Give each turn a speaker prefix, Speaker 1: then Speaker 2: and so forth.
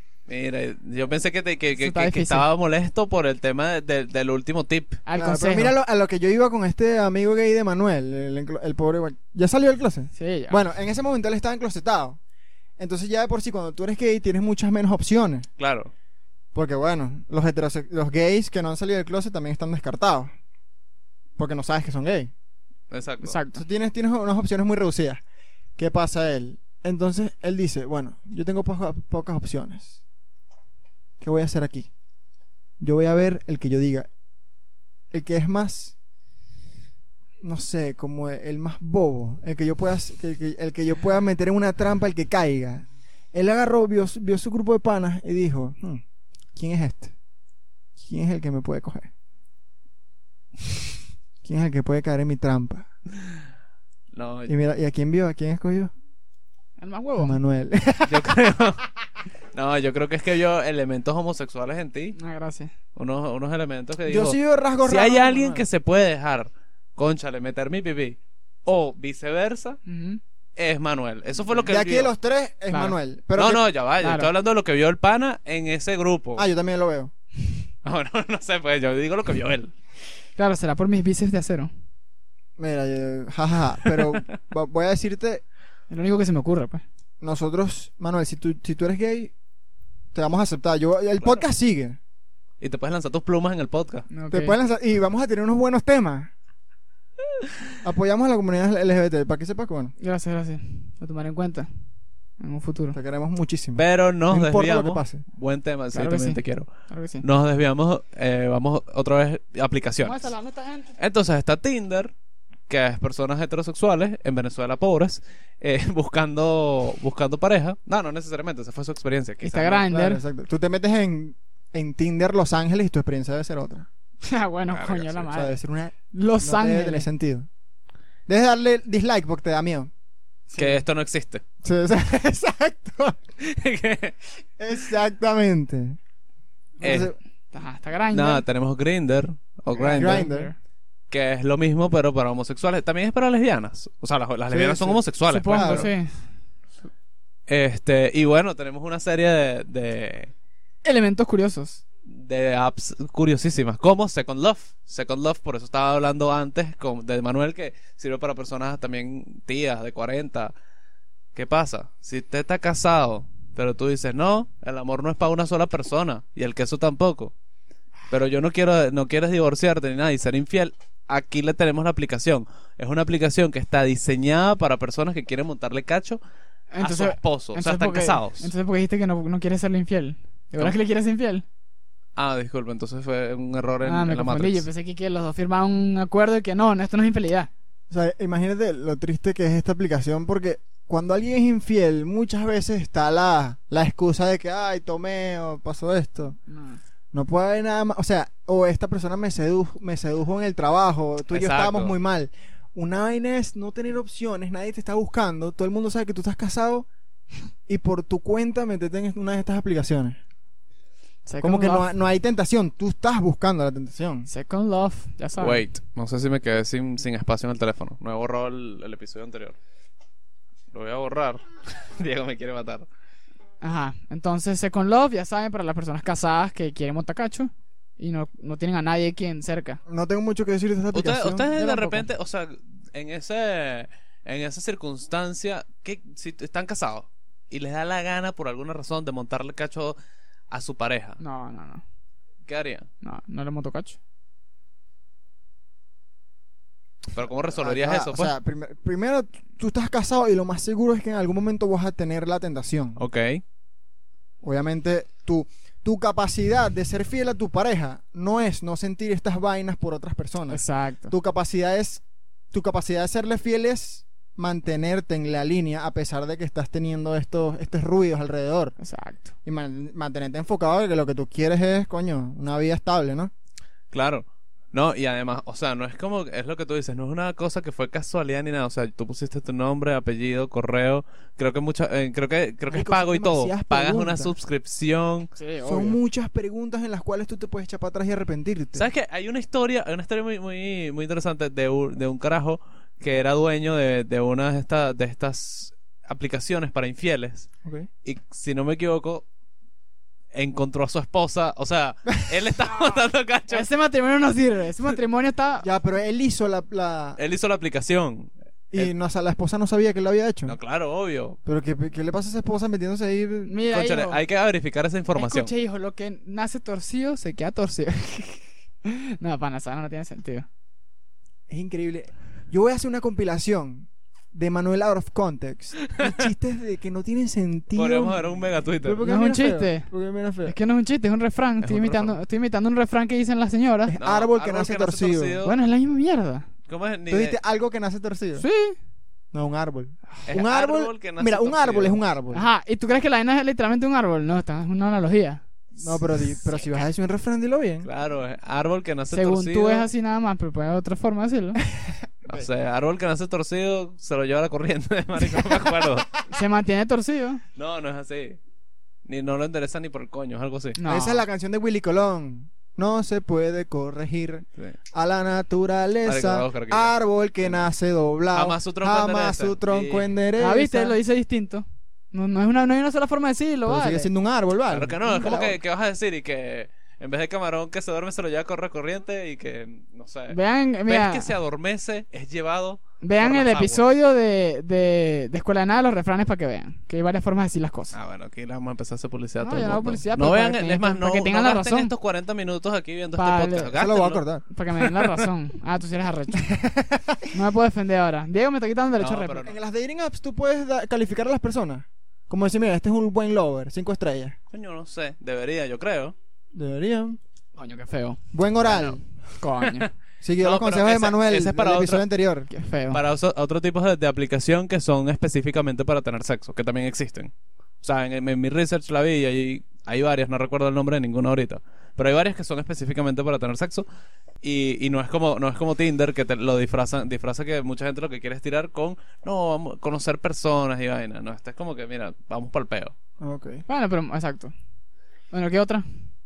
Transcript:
Speaker 1: Mira, yo pensé que, te- que,
Speaker 2: Eso
Speaker 1: que-
Speaker 2: está
Speaker 1: que- que
Speaker 2: difícil.
Speaker 1: estaba molesto por el tema de- del- del último tip.
Speaker 2: Al
Speaker 3: Claro,
Speaker 2: consejo.
Speaker 3: pero mira lo- a lo que yo iba con este amigo gay de Manuel, el, enclo- el pobre... güey. ¿Ya salió del closet?
Speaker 2: Sí, ya.
Speaker 3: Bueno, en ese momento él estaba enclosetado. Entonces ya de por sí, cuando tú eres gay, tienes muchas menos opciones.
Speaker 1: Claro.
Speaker 3: Porque bueno, los, heterose- los gays que no han salido del closet también están descartados. Porque no sabes que son gay.
Speaker 1: Exacto.
Speaker 2: Exacto.
Speaker 3: Entonces tienes, tienes unas opciones muy reducidas. ¿Qué pasa él? Entonces él dice, bueno, yo tengo poca- pocas opciones. ¿Qué voy a hacer aquí? Yo voy a ver el que yo diga. El que es más, no sé, como el más bobo. El que yo pueda, el que, el que yo pueda meter en una trampa, el que caiga. Él agarró, vio, su- vio su grupo de panas y dijo, "Hmm, ¿quién es este? ¿Quién es el que me puede coger? ¿Quién es el que puede caer en mi trampa?
Speaker 1: No,
Speaker 3: Y mira, ¿y a quién vio? ¿A quién escogió?
Speaker 2: El más
Speaker 3: A
Speaker 2: huevo.
Speaker 3: Manuel.
Speaker 1: yo creo. No, yo creo que es que vio elementos homosexuales en ti.
Speaker 2: No, Ah, gracias.
Speaker 1: Unos, unos elementos que digo.
Speaker 3: Yo sí veo rasgos
Speaker 1: si
Speaker 3: raros
Speaker 1: hay
Speaker 3: en
Speaker 1: alguien
Speaker 3: Manuel.
Speaker 1: que se puede dejar, conchale, meter mi pipí, o viceversa,
Speaker 2: Ujú.
Speaker 1: es Manuel. Eso fue lo que
Speaker 3: De
Speaker 1: él
Speaker 3: aquí
Speaker 1: vio.
Speaker 3: de los tres es
Speaker 2: Claro.
Speaker 3: Manuel. Pero
Speaker 1: no,
Speaker 3: que-
Speaker 1: no, ya va. Yo
Speaker 2: Claro.
Speaker 1: estoy hablando de lo que vio el pana en ese grupo.
Speaker 3: Ah, yo también lo veo.
Speaker 1: No, no, no sé, pues yo digo lo que vio él.
Speaker 2: Claro, será por mis bíceps de acero.
Speaker 3: Mira, yo- jajaja. Pero vo- voy a decirte,
Speaker 2: Es lo único que se me ocurre, pues.
Speaker 3: nosotros, Manuel, si tú, si tú eres gay, te vamos a aceptar. Yo, el podcast sigue.
Speaker 1: Y te puedes lanzar tus plumas en el podcast.
Speaker 2: Ok.
Speaker 3: Te pueden lanzar- y vamos a tener unos buenos temas. Apoyamos a la comunidad LGBT. Para que sepas que bueno,
Speaker 2: Gracias, gracias. Lo tomaré en cuenta. En un futuro.
Speaker 3: te queremos muchísimo.
Speaker 1: Pero nos
Speaker 3: no importa lo que
Speaker 1: desviamos.
Speaker 3: pase.
Speaker 1: Buen tema, sí,
Speaker 2: Claro que
Speaker 1: también
Speaker 2: sí.
Speaker 1: te quiero.
Speaker 2: Claro que sí.
Speaker 1: Nos desviamos, eh, vamos otra vez a
Speaker 2: Vamos
Speaker 1: aplicaciones.
Speaker 2: a hablar a esta gente.
Speaker 1: Entonces está Tinder, que es personas heterosexuales, en Venezuela pobres, eh, buscando, buscando pareja. No, no necesariamente, esa fue su experiencia. quizás
Speaker 2: Está
Speaker 1: no.
Speaker 3: Claro,
Speaker 2: Grindr.
Speaker 3: exacto. Tú te metes en, en Tinder Los Ángeles y tu experiencia debe ser otra.
Speaker 2: Ah, bueno,
Speaker 1: Claro que
Speaker 2: coño,
Speaker 1: sí,
Speaker 2: la
Speaker 3: O sea,
Speaker 2: madre.
Speaker 3: debe ser una
Speaker 2: Los
Speaker 3: no debe tener
Speaker 2: Ángeles.
Speaker 3: sentido. Debes darle dislike porque te da miedo.
Speaker 1: Que esto no existe.
Speaker 3: Sí, o sea, exacto.
Speaker 1: Que-
Speaker 3: Exactamente. Entonces,
Speaker 2: Ajá, está Grindr.
Speaker 1: Nada, tenemos Grinder o Grindr,
Speaker 3: Grindr.
Speaker 1: que es lo mismo, pero para homosexuales. También es para lesbianas. O sea, las, las
Speaker 3: Sí,
Speaker 1: lesbianas son
Speaker 3: sí.
Speaker 1: homosexuales. pues.
Speaker 2: Supongo,
Speaker 3: claro.
Speaker 2: sí.
Speaker 1: Este, y bueno, tenemos una serie de, de,
Speaker 2: Elementos curiosos.
Speaker 1: de apps curiosísimas, como Second Love. Second Love, por eso estaba hablando antes con, de Manuel, que sirve para personas también tías de 40. ¿Qué pasa? Si usted está casado, pero tú dices, no, el amor no es para una sola persona, y el queso tampoco. Pero yo no quiero, no quieres divorciarte ni nada y ser infiel. Aquí le tenemos la aplicación. Es una aplicación que está diseñada para personas que quieren montarle cacho a su
Speaker 2: Entonces,
Speaker 1: esposo. Ah, O sea,
Speaker 2: entonces
Speaker 1: están
Speaker 2: porque-
Speaker 1: casados.
Speaker 2: Entonces, porque dijiste que no, no quieres serle infiel. ¿De verdad
Speaker 1: No.
Speaker 2: que le quieres ser infiel?
Speaker 1: Ah, disculpa, entonces fue un error en,
Speaker 2: ah, me
Speaker 1: en la
Speaker 2: confundí. Yo
Speaker 1: matriz.
Speaker 2: pensé que, que los dos firmaban un acuerdo y que no, no, esto no es infidelidad.
Speaker 3: o sea, imagínate lo triste que es esta aplicación porque cuando alguien es infiel, muchas veces está la, la excusa de que, ay, tomé o pasó esto.
Speaker 2: No.
Speaker 3: No puede haber nada más. O sea, o esta persona me sedujo, me sedujo en el trabajo, tú y yo
Speaker 1: Exacto.
Speaker 3: estábamos muy mal. Una vaina es no tener opciones, nadie te está buscando, todo el mundo sabe que tú estás casado y por tu cuenta metete en una de estas aplicaciones.
Speaker 2: Second
Speaker 3: Como que
Speaker 2: love.
Speaker 3: no, no hay tentación, tú estás buscando la tentación.
Speaker 2: Second Love, ya sabes.
Speaker 1: Wait, no sé si me quedé sin, sin espacio en el teléfono. No he borrado el, el episodio anterior. Lo voy a borrar. Diego me quiere matar.
Speaker 2: Ajá. Entonces, Second Love, ya saben, para las personas casadas que quieren montacacho y no, no tienen a nadie quien cerca.
Speaker 3: No tengo mucho que decir de esta
Speaker 1: Ustedes,
Speaker 3: aplicación.
Speaker 1: ustedes
Speaker 2: yo
Speaker 1: de
Speaker 2: tampoco.
Speaker 1: repente, o sea, en ese en esa circunstancia, que si t- están casados y les da la gana por alguna razón de montarle cacho a su pareja,
Speaker 2: No, no, no.
Speaker 1: ¿qué harían?
Speaker 2: No, no le motocacho.
Speaker 1: ¿Pero cómo resolverías
Speaker 3: Ah,
Speaker 1: eso?
Speaker 3: O
Speaker 1: Pues?
Speaker 3: sea, primer- primero tú estás casado y lo más seguro es que en algún momento vas a tener la tentación.
Speaker 1: ok,
Speaker 3: Obviamente, tu, tu capacidad de ser fiel a tu pareja no es no sentir estas vainas por otras personas.
Speaker 2: Exacto.
Speaker 3: Tu capacidad es. Tu capacidad de serle fiel es mantenerte en la línea a pesar de que estás teniendo estos, estos ruidos alrededor.
Speaker 2: Exacto.
Speaker 3: Y man- mantenerte enfocado de que lo que tú quieres es, coño, una vida estable, ¿no?
Speaker 1: claro. No, y además, o sea, no es como, es lo que tú dices, no es una cosa que fue casualidad ni nada, o sea, tú pusiste tu nombre, apellido, correo, creo que mucha, eh, creo que, creo que es
Speaker 3: Marico, son
Speaker 1: pago y todo,
Speaker 3: demasiadas
Speaker 1: pagas una
Speaker 3: preguntas.
Speaker 1: suscripción,
Speaker 2: Sí,
Speaker 3: Son muchas preguntas en las cuales tú te puedes echar para atrás y arrepentirte.
Speaker 1: ¿Sabes qué? Hay una historia, hay una historia muy, muy, muy interesante de un, de un carajo que era dueño de, de una de, esta- de estas aplicaciones para infieles.
Speaker 3: Ok.
Speaker 1: Y si no me equivoco, encontró a su esposa. O sea, él le estaba montando cacho.
Speaker 2: Ese matrimonio no sirve. Ese matrimonio está.
Speaker 3: Ya, pero él hizo la... la-
Speaker 1: Él hizo la aplicación.
Speaker 3: y no, o sea, la esposa no sabía que él lo había hecho.
Speaker 1: No, claro, obvio.
Speaker 3: Pero ¿qué, qué le pasa a esa esposa metiéndose ahí?
Speaker 2: Mira,
Speaker 1: Cónchale,
Speaker 2: hijo,
Speaker 1: hay que verificar esa información.
Speaker 2: Escucha, hijo, lo que nace torcido se queda torcido. no, pana, esa no tiene sentido.
Speaker 3: Es increíble. Yo voy a hacer una compilación de Manuel Out of Context. De chistes de que no tienen sentido.
Speaker 1: Podríamos ver un mega Twitter.
Speaker 3: ¿Por qué
Speaker 2: No es un
Speaker 3: mira feo?
Speaker 2: chiste.
Speaker 3: ¿Por qué mira feo?
Speaker 2: Es que no es un chiste, es un refrán.
Speaker 1: Es
Speaker 2: Estoy
Speaker 1: un
Speaker 2: imitando,
Speaker 1: refrán.
Speaker 2: estoy imitando un refrán que dicen las señoras.
Speaker 3: Es árbol que nace torcido.
Speaker 2: Bueno, es la misma mierda.
Speaker 1: ¿Cómo es? Ni
Speaker 3: ¿Tú
Speaker 1: de-
Speaker 3: dijiste algo que nace torcido?
Speaker 2: Sí.
Speaker 3: No, un árbol.
Speaker 1: es
Speaker 3: un árbol.
Speaker 1: que nace
Speaker 3: Mira, un
Speaker 1: torcido.
Speaker 3: árbol es un árbol.
Speaker 2: Ajá, ¿y tú crees que la vaina es literalmente un árbol? No, está, es una analogía.
Speaker 3: No, pero, di- pero si vas a decir un refrán, dilo bien.
Speaker 1: Claro, es árbol que nace
Speaker 2: Según
Speaker 1: torcido.
Speaker 2: tú es así nada más, pero puede haber otra forma de decirlo.
Speaker 1: O sea, árbol que nace torcido se lo lleva la corriente, marico, no me acuerdo.
Speaker 2: se mantiene torcido.
Speaker 1: No, no es así. Ni no lo interesa ni por el coño, es algo así.
Speaker 2: No. Ah,
Speaker 3: Esa es la canción de Willy Colón. No se puede corregir
Speaker 1: Sí.
Speaker 3: a
Speaker 1: Marico,
Speaker 3: la
Speaker 1: voy a
Speaker 3: naturaleza.
Speaker 1: buscar aquí.
Speaker 3: Árbol que nace doblado.
Speaker 1: Jamás su tronco
Speaker 3: Jamás
Speaker 1: endereza.
Speaker 3: su tronco
Speaker 1: Sí.
Speaker 3: endereza.
Speaker 2: Ah, viste, lo dice distinto. No, no, es una, no hay una sola forma de decirlo,
Speaker 3: Pero
Speaker 2: vale.
Speaker 3: sigue siendo un árbol, ¿vale?
Speaker 1: Claro que no, es como
Speaker 3: Claro.
Speaker 1: que, que vas a decir y que en vez de camarón que se duerme se lo lleva a correr corriente y que, no sé.
Speaker 2: Vean, mira,
Speaker 1: Pez que se adormece es llevado.
Speaker 2: vean
Speaker 1: por las
Speaker 2: el
Speaker 1: aguas.
Speaker 2: episodio de, de, de Escuela de Nada, los refranes para que vean. Que hay varias formas de decir las cosas.
Speaker 1: Ah, bueno, aquí le vamos a empezar a hacer publicidad. a
Speaker 2: No,
Speaker 1: todo el
Speaker 2: yo no hago
Speaker 1: mundo.
Speaker 2: publicidad,
Speaker 1: No
Speaker 2: pero
Speaker 1: vean,
Speaker 2: para que-
Speaker 1: es más, no,
Speaker 2: para que tengan
Speaker 1: no
Speaker 2: la
Speaker 1: gasten
Speaker 2: razón.
Speaker 1: estos 40 minutos aquí viendo
Speaker 2: Vale.
Speaker 1: este podcast.
Speaker 3: Se lo voy a
Speaker 1: gástenlo.
Speaker 3: acordar.
Speaker 2: Para que me den la razón. Ah, tú sí eres arrecho. No me puedo defender ahora. Diego me está quitando el derecho
Speaker 1: No,
Speaker 2: a
Speaker 1: pero
Speaker 2: réplica.
Speaker 3: En las dating apps tú puedes da- calificar a las personas. Como decir, mira, este es un buen lover, cinco estrellas.
Speaker 1: Coño, no sé. Debería, yo creo.
Speaker 3: Deberían.
Speaker 2: Coño, qué feo.
Speaker 3: Buen oral.
Speaker 2: Coño,
Speaker 3: Siguió
Speaker 1: No,
Speaker 3: los
Speaker 1: pero
Speaker 3: consejos de
Speaker 1: esa-
Speaker 3: Manuel
Speaker 1: esa es para
Speaker 3: del
Speaker 1: otra-
Speaker 3: episodio anterior.
Speaker 2: qué feo.
Speaker 1: Para oso- otro tipo de, de aplicación que son específicamente para tener sexo, que también existen. O sea, en, en mi research la vi y hay, hay varias, no recuerdo el nombre de ninguna ahorita. Pero hay varias que son específicamente para tener sexo. Y, y no es como no es como Tinder que te lo disfrazan, disfraza que mucha gente lo que quiere es tirar con no vamos a conocer personas y vaina. No, este es como que mira, vamos pa'l peo.
Speaker 3: Ah, Ok.
Speaker 2: Bueno, pero exacto. Bueno, ¿qué otra?